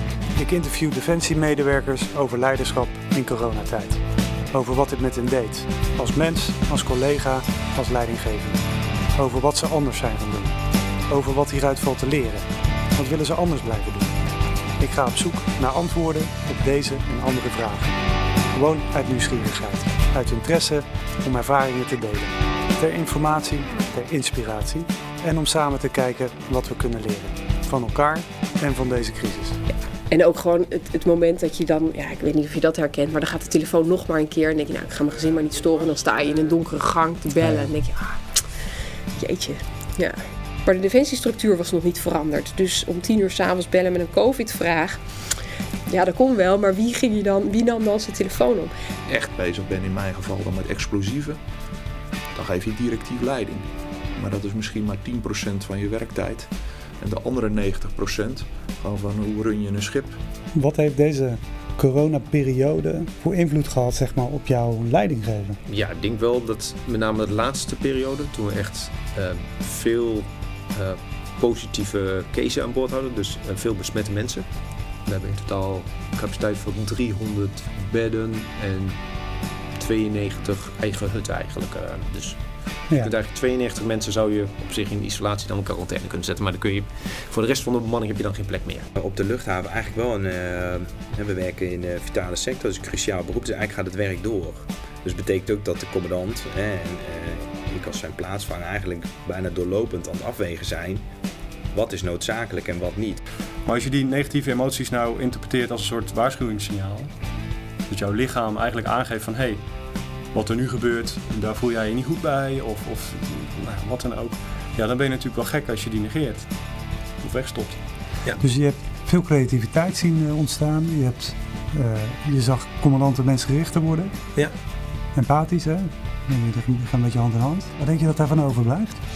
Ik interview defensiemedewerkers over leiderschap in coronatijd. Over wat dit met hen deed, als mens, als collega, als leidinggevende. Over wat ze anders zijn gaan doen. Over wat hieruit valt te leren. Wat willen ze anders blijven doen? Ik ga op zoek naar antwoorden op deze en andere vragen. Gewoon uit nieuwsgierigheid, uit interesse om ervaringen te delen. Ter informatie, ter inspiratie en om samen te kijken wat we kunnen leren. Van elkaar en van deze crisis. En ook gewoon het, het, moment dat je dan, ja, ik weet niet of je dat herkent, maar dan gaat de telefoon nog maar een keer. En denk je, nou, ik ga mijn gezin maar niet storen. Dan sta je in een donkere gang te bellen. En denk je, ah, jeetje. Ja. Maar de defensiestructuur was nog niet veranderd. Dus om tien uur s'avonds bellen met een COVID-vraag. Ja, dat kon wel, maar wie, ging je dan, wie nam dan zijn telefoon op? Echt bezig ben in mijn geval dan met explosieven, dan geef je directief leiding. Maar dat is misschien maar 10% van je werktijd. En de andere 90% gewoon van hoe run je een schip. Wat heeft deze coronaperiode voor invloed gehad zeg maar, op jouw leidinggeven? Ja, ik denk wel dat met name de laatste periode, toen we echt uh, veel uh, positieve cases aan boord hadden, dus uh, veel besmette mensen. We hebben in totaal een capaciteit van 300 bedden en 92 eigen hutten eigenlijk. dus ja. eigenlijk 92 mensen zou je op zich in isolatie dan in quarantaine kunnen zetten. Maar dan kun je, voor de rest van de bemanning heb je dan geen plek meer. Op de luchthaven eigenlijk wel een... Uh, we werken in de vitale sector, dat is een cruciaal beroep. Dus eigenlijk gaat het werk door. Dus dat betekent ook dat de commandant hè, en uh, ik als zijn plaatsvanger eigenlijk bijna doorlopend aan het afwegen zijn. Wat is noodzakelijk en wat niet. Maar als je die negatieve emoties nou interpreteert als een soort waarschuwingssignaal. Dat jouw lichaam eigenlijk aangeeft van... hé, hey, wat er nu gebeurt, daar voel jij je niet goed bij of, of nou, wat dan ook. Ja, dan ben je natuurlijk wel gek als je die negeert of wegstopt. Ja. Dus je hebt veel creativiteit zien eh, ontstaan. Je, hebt, uh, je zag commandanten mensgerichter worden. Ja. Empathisch, hè? Die gaan een beetje hand in hand. Wat denk je dat daarvan overblijft?